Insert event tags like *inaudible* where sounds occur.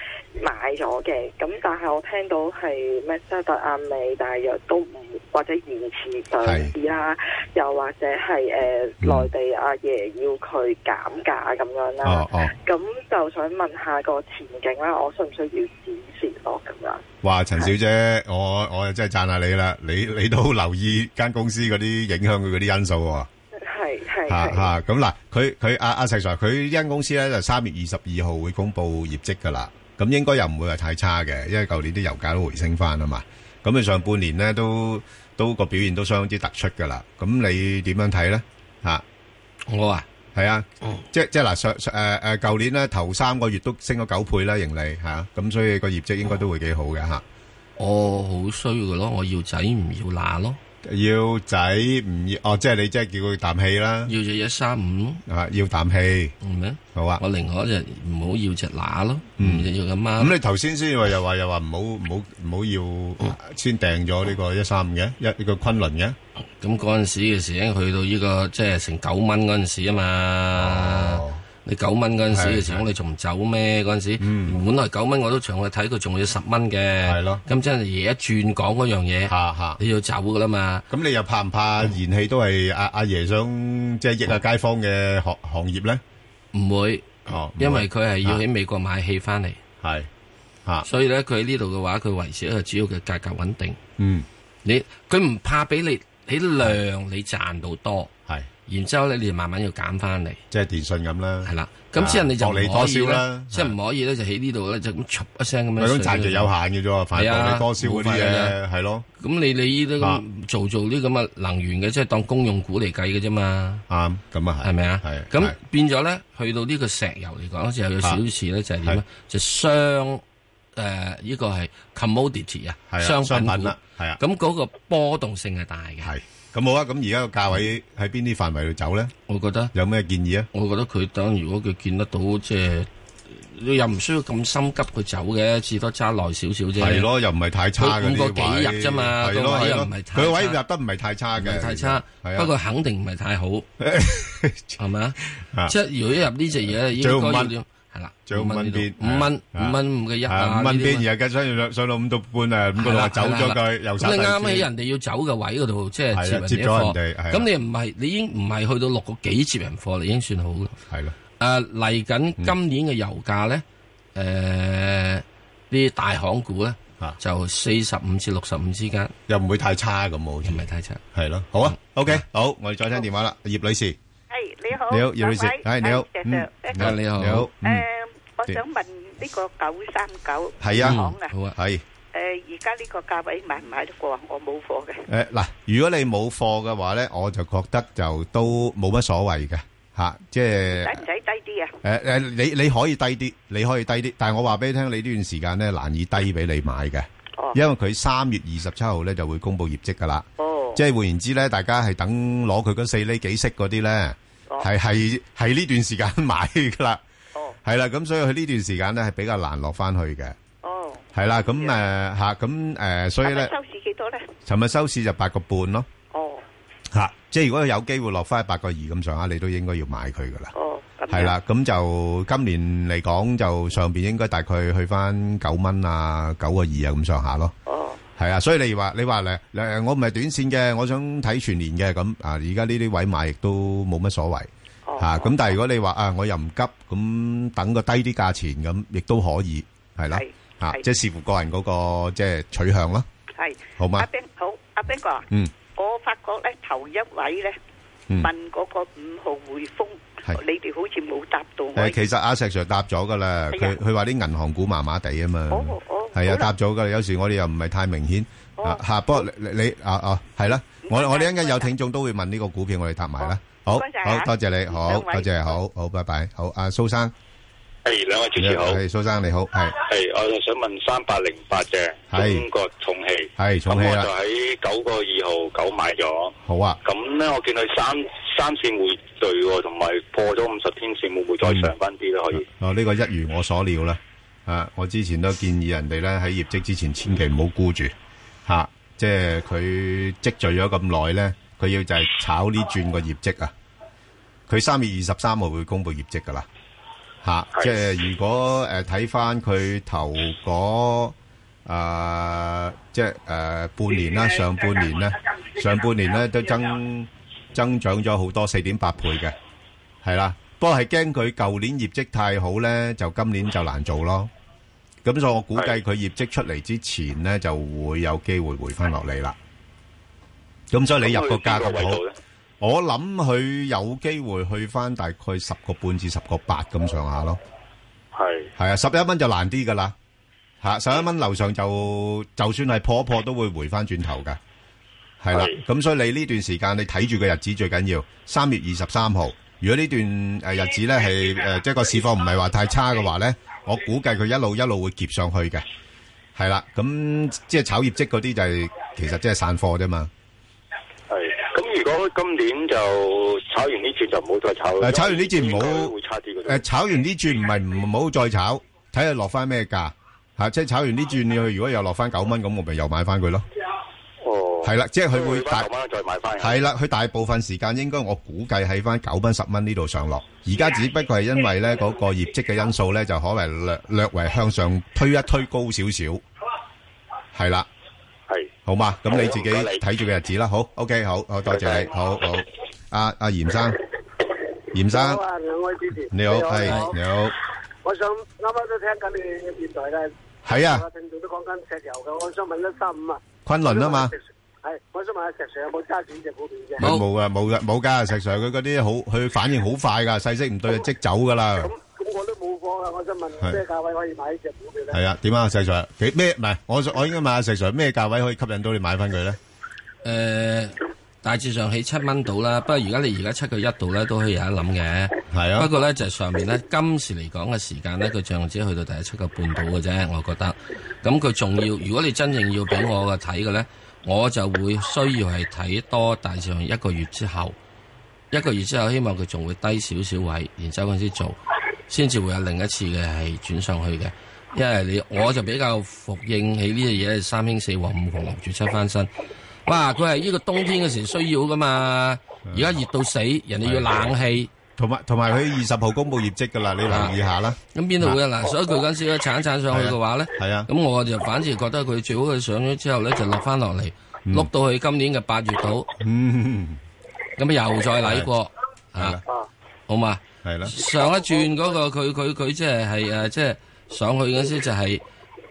買咗嘅，咁但係我聽到係咩沙特阿美大約都唔或者延遲上市啦，又或者係诶嗯內地阿爺要佢減價咁樣啦哦，哦，咁就想問下個前景啦，我需唔需要止蝕咯咁樣？哇，陳小姐，我我真係讚下你啦，你你都留意間公司嗰啲影響佢嗰啲因素喎。係係吓係吓咁嗱，佢佢阿阿石 Sir，佢呢間公司咧就三月二十二號會公布業績噶啦，咁應該又唔會話太差嘅，因為舊年啲油價都回升翻啊嘛，咁佢上半年咧都都個表現都相當之突出噶啦，咁你點樣睇咧？吓我啊，係啊，即即嗱上上誒誒，舊年咧頭三個月都升咗九倍啦盈利嚇，咁所以個業績應該都會幾好嘅嚇。我哦好衰嘅咯，我要仔唔要乸咯。要仔唔要哦，即係你即係叫佢啖氣啦。要只一三五咯。啊，要啖氣。明唔明？好嗯啊。我另外一隻唔好要只乸咯，唔要啊阿媽。咁你頭先先話又話又話唔好唔好唔好要先訂咗呢個一三五嘅一呢個昆侖嘅。咁嗰陣時嘅時已經去到呢個即係成九蚊嗰陣時啊嘛。哦你九蚊嗰陣時嘅時，我你仲唔走咩？嗰陣時本來九蚊我都長去睇，佢仲要十蚊嘅。係咯。咁真係而家轉講嗰樣嘢，你要走噶啦嘛。咁你又怕唔怕燃氣都係阿阿爺想即係益下街坊嘅行行業咧？唔會，哦，因為佢係要喺美國買氣翻嚟。係。啊，所以咧，佢喺呢度嘅話，佢維持一個主要嘅價格穩定。嗯，你佢唔怕俾你喺量你賺到多，係，然之後咧，你就慢慢要減翻嚟。即係電信咁啦。係啦，咁之後你就唔啊薄利可多以銷咧啦，即係唔可以咧，就喺呢度咧就咁嘈一聲咁咪樣。咁賺就有限嘅啫喎，反係正啊你多少嗰啲冇法㗎嘢係咯，咁你你呢啲啊咁做做啲咁嘅能源嘅，即係當公用股嚟計嘅啫嘛，啱咁啊係，係咪啊？係咁係變咗咧，去到呢個石油嚟講，就有少少似咧，就係點咧？就商誒呢個係 commodity 啊，係啊，商商品品股啦，。係啊，咁嗰個波動性係大嘅。係咁好啊，咁而家個價位喺邊啲範圍度走咧？我覺得，有咩建議啊？我覺得佢等如果佢見得到，即係你又唔需要咁心急佢走嘅，至多揸耐少少啫。係咯，又唔係太差嗰佢啲五個位，幾入啫嘛係咯個位係又咯唔係，太佢個位差入得唔係太差唔係嘅，太差，係啊 *laughs* 不過肯定唔係太好，係咪啊 *laughs* 啊？即係如果入呢只嘢，應最好五該要蚊點？係啦，最好五蚊五蚊邊呢度五蚊啊五蚊五嘅一啊啊，五蚊呢啲邊，而家上到上到五度半啊，五個六係啦走係咗啦佢，又咁殺你啱低喺先人哋要走嘅位嗰度，即係係啊接接人咗啲人哋係啊貨。咁你唔係，你已經唔係去到六個幾接人貨，你已經算好啦。係咯，誒嚟緊嗯今年嘅油價咧，誒啲大行股咧啊就四十五至六十五之間，又唔會太差咁喎好似唔係太差。係咯，好啊，OK，好，我哋再聽電話啦，葉女士，你系你好，好，葉女士，係你好，嗯啊你好你好，嗯诶，我想问呢个九三九係行啊啊，好啊，係。诶，而家呢个价位买唔买得过啊？我冇货嘅。诶，嗱、如果你冇貨嘅話咧，我就覺得就都冇乜所謂嘅吓，即係使唔使低啲啊？诶诶，你你可以低啲，你可以低啲，但系我話俾你聽，你呢段時間咧難以低俾你買嘅，哦因為佢三月二十七號咧就會公布業績噶啦，哦，即係換言之咧，大家係等攞佢嗰四厘幾息嗰啲咧，哦係係係呢段時 *laughs* 間買噶啦，哦，係啦，咁所以佢呢段時間咧係比較難落翻去嘅，哦，係啦，咁诶吓，咁诶，所以咁咧啊，收市几多咧？尋日收市就八個半咯。哦，吓、即系如果有機會落翻一百個二咁上下，你都應該要買佢噶啦。哦，咁係啦，咁就今年嚟講，就上边應該大概去翻九蚊啊，九個二啊咁上下咯。樣，哦，係啊，所以你話你話咧，誒我唔係短線嘅，我想睇全年嘅咁啊。而家呢啲位買亦都冇乜所謂哦，吓。咁、但係如果你話啊，我又唔急，咁等個低啲價錢咁，亦都可以係啦係吓，係即係視乎個人嗰、個即係取向啦，系，好嘛阿？Ben 好，阿 Ben 哥啊，嗯我发觉咧头一位咧嗯。问嗰个五号汇丰，係你哋好似冇答到我。诶，其實阿石 Sir 答咗噶啦，係佢啊佢話啲銀行股麻麻地啊嘛哦哦，係好啦啊，答咗噶啦。有時我哋又唔係太明顯哦啊吓，不過你你你啊啊係啦，我我哋一陣間有聽眾都會問呢個股票，我哋答埋啦。好，好唔該晒啊好多謝你，好兩位多謝，好好，拜拜，好，阿蘇生，系两位主持好，係蘇生你好，係系我就想问三八零八嘅係中国重汽，係重汽啊咁啦我就喺九个二號九買咗，好啊，咁咧我見佢三三線匯兑喎，同埋破咗五十天線，會唔會再上翻啲咧？可以？哦呢個一如我所料啦，啊，我之前都建議人哋咧喺業績之前千祈唔好沽住吓，即係佢積聚咗咁耐咧，佢要就係炒呢轉個業績啊。佢三月二十三號會公布業績噶啦，嚇、係即係如果誒睇翻佢頭嗰啊即係誒、呃半年啦，上半年咧，上半年咧都增增長咗好多，四點八倍嘅，係啦。不過係驚佢舊年業績太好咧，就今年就難做咯。咁所以我估計係佢業績出嚟之前咧，就會有機會回翻落嚟啦。咁所以你入個價咁咁佢邊位好度。咧？我諗佢有機會去翻大概十個半至十個八咁上下咯。係係啊，十一蚊就難啲噶啦。吓，十一蚊樓上就就算係破一破都會回翻轉頭噶。係啦，係咁所以你呢段時間你睇住個日子最緊要。三月二十三號，如果呢段诶日子咧係诶即係個市況唔係話太差嘅話咧，我估計佢一路一路會夾上去嘅，係啦。咁即係炒業績嗰啲就係其實即係散貨啫嘛。系咁，如果今年就炒完呢次就唔好再炒啦。誒炒完呢轉唔好應該會差啲嘅。诶，炒完呢轉唔係唔好再炒，睇下落翻咩價吓，即係炒完呢轉你去如果又落翻九蚊，咁我咪又買翻佢咯。哦，係啦，即係佢會去大翻九蚊再買翻。係啦，佢大部分時間應該我估計喺翻九蚊十蚊呢度上落，而家只不過係因為咧嗰個業績嘅因素咧，就可能略略為向上推一推高少少，係啦，係好嘛？咁你自己好唔該你睇住個日子啦。好，OK，好，好多謝你，拜拜好好，阿阿嚴生，嚴生好啊，兩位主持，你好，係你好，我想啱啱都聽緊你嘅電台咧，係啊有聽眾都講緊石油嘅，我想問一三五啊，昆崙啊嘛，係，我想問下石 Sir 有冇揸住呢只股票啫？佢冇啊冇噶冇噶，石 Sir 佢嗰啲好，佢反應好快噶，細息唔對就即走噶啦。咁我都冇貨啊，我想問係咩價位可以買呢只股票咧？系啊，点啊，石 Sir？幾咩？唔系我我应该问下石 Sir 咩价位可以吸引到你买翻佢咧？诶、呃大致上起七蚊度啦，不過而家你而家七個一度咧，都可以有得諗嘅。係啊不過咧就係上面咧，今時嚟講嘅時間咧，佢漲只去到第七個半度嘅啫，我覺得。咁佢仲要，如果你真正要俾我嘅睇嘅咧，我就會需要係睇多大致上一個月之後，一個月之後希望佢仲會低少少位，然之後嗰陣時做，先至會有另一次嘅係轉上去嘅。因為你我就比較服應起呢隻嘢，三興四和五紅六住七翻身。哇！佢係呢個冬天嘅時需要噶嘛，而家熱到死，人哋要冷氣，同埋同埋佢二十號公布業績噶啦，你留意下啦。咁邊度會啊？嗱，所以佢嗰陣時咧鏟一鏟上去嘅話咧，哦係啊咁我就反而覺得佢最好佢上咗之後咧就落翻落嚟，碌到去今年嘅八月度，嗯，咁又再嚟過啊，好嘛？系啦，上一轉嗰、個佢佢佢即係係誒，即係上去嗰陣時就係、